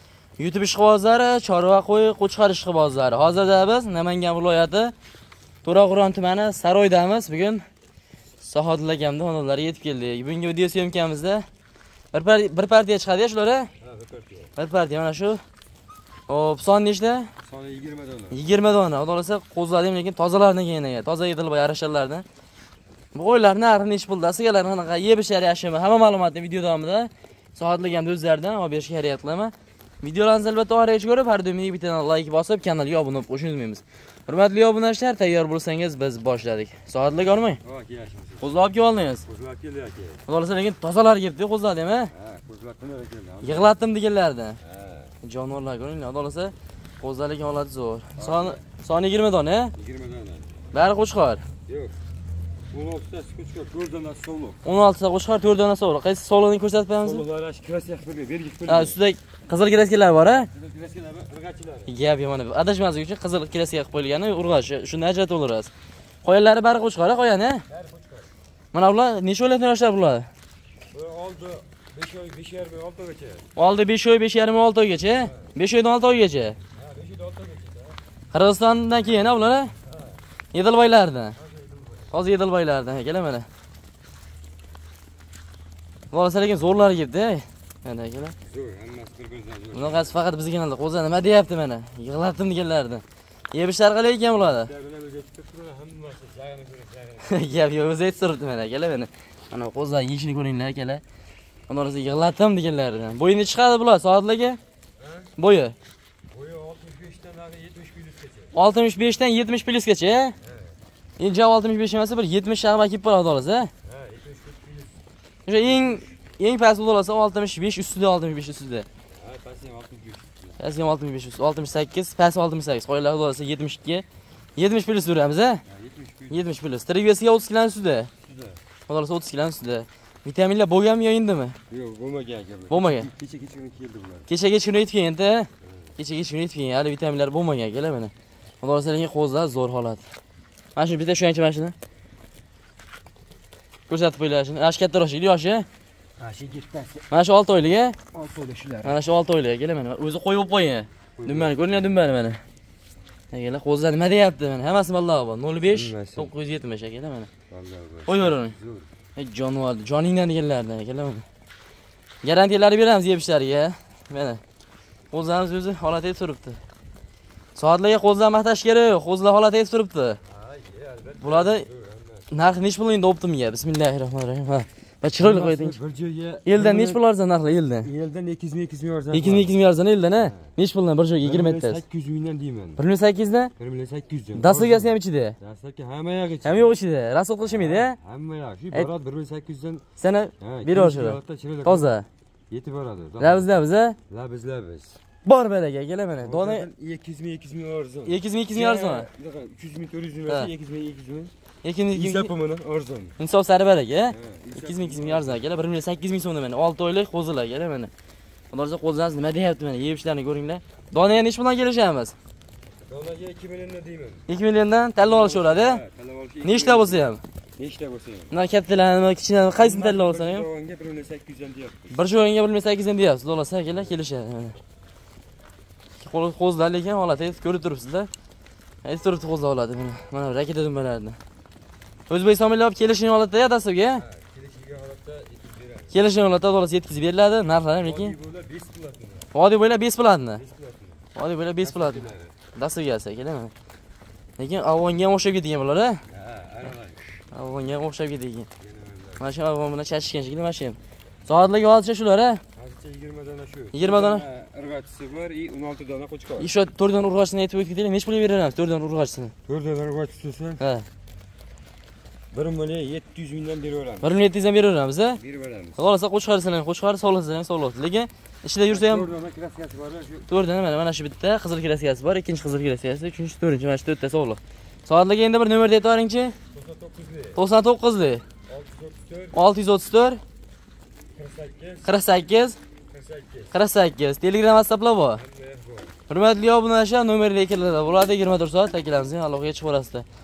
youtube ishqibozlari chorva qo'y qo'chqar ishqibozlari. Hozirda biz namangan viloyati to'raqo'rg'on tumani saroydamiz. Bugun sahodil akamni xonadonlariga yetib keldik. Bugungi video syomkamizda bir bir partiya chiqadi shular a? bir partiya. Mana shu. Hop son nechta Soni 20 dona. yigirma dona. Xudo xohlasa qo'zladim lekin tozalarni keyin toza yetilib yarasharlarni bu qo'ylar narxi nechi pulda sizlar qanaqa yeb ishlar yaxshimi hamma ma'lumotni video davomida soatlagan o'zlaridan olib berishga harakat qilaman. Videolarimizni albatta oxirigacha ko'rib har doimgidek bittadan like bosib kanalga obuna bo'lib qo'shishni unutmaymiz hurmatli obunachilar tayyor bo'lsangiz biz boshladik. Soatlik olmang. Qo'zlar olib kelib oldingiz. Qo'zlar keldi aka. xudo xohlasa lekin tozalar kelibdi a Ha, keldi? yig'latdim deganlarni Ha, jonivorlar ko'ringlar xudo xohlasa lekin holati zo'r. Soni yigirma dona a 20 dona. bari qo'chqor. Yo'q. 16 ta skuchka, 4 dona sovliq. 16 ta qo'chqor 4 dona sovliq qaysi sovliqni ko'rsatib qilib. ha ustida qizil kraskalar bor a Kraskalar irg'achilar. gap yo'q mana bu adashmaslik uchun qizil kraska qilib qo'yilgan urg'och. Shuni ajratib olasiz qo'yanlari bari qo'chqor a qo'yani mana bular necha oylikdan yoshlar bular Bu oldi 5 oy, 5 yarim oy, 6 oygacha. oldi 5 oy 5 yarim 6 oygacha 5 oydan 6 oygacha. Ha, 5 oyda 6 oygacha. qirg'izistondan keyin a bular a yedilboylardan hozir yedilboylardan kelar mana bo'lsa lekin zo'rlari kelibdi mana kelar Zo'r, hammasi bir-biridan zo'r. bunaqasi faqat bizga kanalda qo'za nima deyapti mana? Yig'latdim deganlardi yeb ishlar qalay ekan jag'ini. gap yo'q o'zi aytib turibdi mana kelar mana mana qo'zlar yeyishini ko'ringlar akalar unaqa yig'latdim deganlaridan bo'yi necha chiqadi bular soatlarga? Bo'yi? Bo'yi 65 dan nari 70 kilogacha. oltmish beshdan yetmish plyusgacha endi javob oltmish besh emasa bir yetmish shag'ba kelib qoladi xolos a Ha, 70 kilo. o'sha eng eng past xudo xohlasa oltmish besh ustida oltmish besh ustida Ha, pastdan 65. pastga ham oltmish besh oltmish sakkiz past oltmish sakkiz qo'ylar xudo xohlasa yetmish ikki yetmish plyus beramiz a 70 yetmish plyus trigvesiga o'ttiz kiloni ustida Ustida. xudo xohlasa o'ttiz kiloni ustida vitaminlar bo'lganmi yo endimi Yo'q, bo'lmagan aka. Bo'lmagan. Kecha kuni keldi bular. kecha kuni yetib kelgan endi kecha kuni yetib kelgan hali vitaminlar bo'lmagan akalar mana xudo xohlasa lekin qo'zlar zo'r holat mana shu bitta shuncha mana shuni ko'rsatib qo'yinglar shuni ana shu kattaroq yoshi yoshi Ha, shu yettasi. mana shu olti oylik a 6 oyda shular. mana shu olti oylik akalar mana o'zi qo'yib olib qo'ygan dumbani ko'ringlar dumbani mana akalar qo'zlar nima deyapti mana hammasi bor nol besh Hammasi. to'qqiz yuz yetmish akalar mana uni Zo'r. Ey jonivor joningdan deganlardan akalar mana garantiyalari beramiz yeb ishlariga mana qo'zlarimiz o'zi holati turibdi soatlarga qo'zlar maqtash kerak qo'zlar holati turibdi. Bularni Zo'r, hammasi. narxi nechi pul endi optimga bismillahi rohmanir rohim ha va chiroyli qo'yding Bir joyga eldan nechi pul arzon narxi eldan Eldan 200 ming 200 ming arzon. ikki ming ikki ming arzon eldan a nechi puldan bir joyga yigirma bittasi 800 mingdan deyman. bir million sakkizdan 1 million 800 dan. dastigasi ham ichida Dastlabki hamma yoq ichida. ham yo'q ichida rasxod qilishmaydi a Hamma yoq. Shu boradi 1 million 800 dan. sana Ha, chiroyli toza Yetib boradi. labz labz a Labiz bor baraka akalar mana dona 200 ming 200 ming arzon. ikki yuz ming ikki yuz ming arzon 300 ming 400 ming Ha. 200 ming 200 ming. ikki yuz ming ikki yuz mana arzon. insof sari a Ha, ikki yuz ming ikki yuz ming arzon akalar bir million sakkiz ming so'mdan mana olti oylik qo'zilar akalar mana xudo xohlasa qo'zilarimiz nima deyapti mana yeb ishlarini ko'ringlar. Donaga nechi puldan kelishamiz? Donaga 2 milliondan deyman. ikki milliondan tanlab olishaveradi Ha, tanlab olish ikki nechta bo'lsa ham? Nechta bo'lsa ham. mana kattalarni kichiklarni qaysini tanlab olsang ham? Bir javobiga 1 million 800 dan deyapti. bir shu bir million sakkizdan deyapsiz. Xudo xohlasa akalar kelishadi. Mana Qo'zilar lekin holati ko'rib turibsizlar aytib turibdi qo'zilar holati mana mana raketa dumbalarni. O'zbekiston milliy olib kelishgan holatda dasturga Ha, kelishiga holatda yetib beradi. kelishgan holatda xohlasa yetkazib beriladi. Narxlari lekin Vodiy bo'ylab 5 platini. vodiy bo'ylab besplatni 5 platini. vodiy bo'ylab besplatni dasturgasi keladimi? Lekin afg'onga ham o'xshab ketgan bular a afg'onga ham o'xshab ketgan. Mana shu afg'on bilan chachishgan shekilli mana shu ham soatlarga hozircha shular a 20 dona shu. 20 dona? Irg'achisi bor, i 16 dona qo'chqor. shu to'rtdan urg'ochini aytib ketaylik nechi pulga beramiz to'rtdan urg'ochisini 4 dona esa ha. 1 million 700 mingdan beraveramiz. bir million yetti yuzdan beraveramiz a xudo xohlasa qo'chqarisini ham qo'chqar sog'lasini ham sog'labdi lekin ichida yursa ham 4 dona kraskasi bor, shu to'rtdan mana mana shu bitta qizil kraskasi bor ikkinchi qizil kraskasi uchinchi to'rtinchi mana shu to'rtta sog'liq. Soatlarga endi bir nomerni aytib yuboringchi 99 to'qson to'qqizlik 634 olti yuz o'ttiz to'rt. 48 qirq sakkiz. 48. Qirq sakkiz telegram whatsapplar bor? Hurmatli obunachilar nomerli ekinlarda bo'ladi yigirma to'rt soat akilarimizning aloqaga chiqib borasizlar.